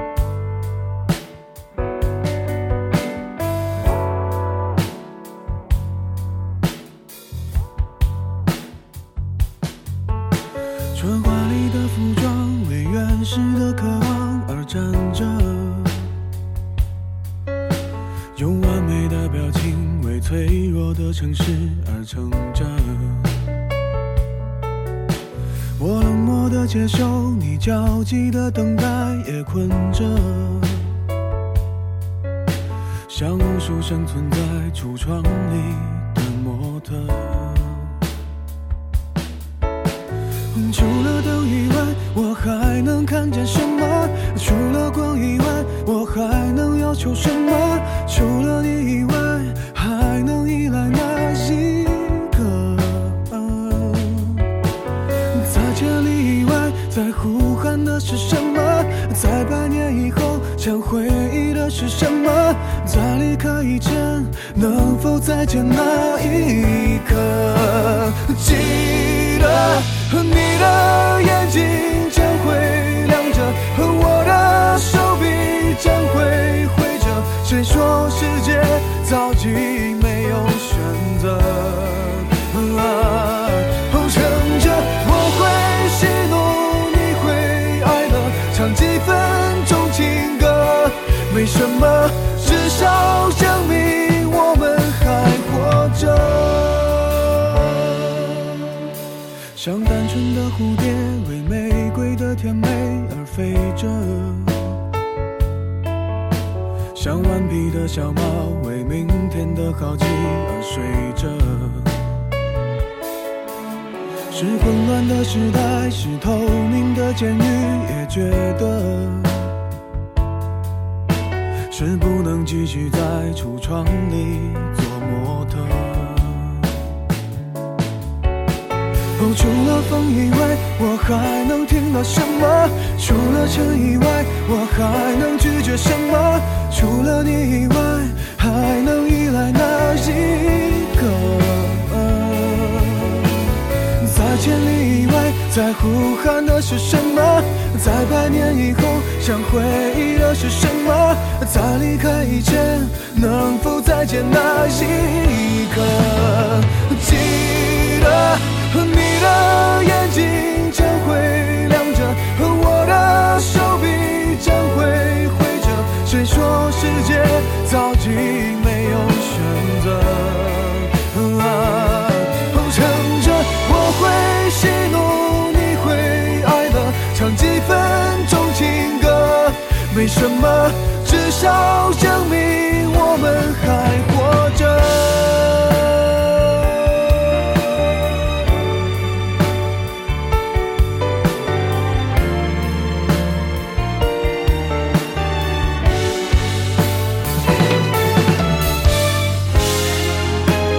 穿华丽的服装，为原始的渴望而站着，用完美的表情为脆弱的城市而撑着。我冷漠的接受，你焦急的等待也困着，像无数生存在橱窗里的模特。嗯除了灯以外，我还能看见什么？除了光以外，我还能要求什么？除了你以外，还能依赖哪一个？在千里以外，在呼喊的是什么？在百年以后，想回忆的是什么？在离开以前，能否再见那一刻？记得你的眼睛将会亮着，我的手臂将会挥着。谁说世界早已没有选择？嗯啊哦，撑着，我会嗯喜怒，你会哀乐，唱几分钟情歌，没什么，至少证明我们还活着。像单纯的蝴蝶，为玫瑰的甜美而飞着。像顽皮的小猫，为明天的好奇而睡着。是混乱的时代，是透明的监狱，也觉得是不能继续在橱窗里做模特。哦，除了风以外，我还能听到什么？除了尘以外，我还能拒绝什么？除了你以外，还能依赖哪一个？在千里以外，在呼喊的是什么？在百年以后，想回忆的是什么？在离开以前，能否再见那一刻？记得你的眼睛将会亮着，我的手臂将会挥着。谁说世界早已没有选择？啊，哦，撑着，我会喜怒，你会哀乐，唱几分钟情歌，没什么，至少证明我们还活着。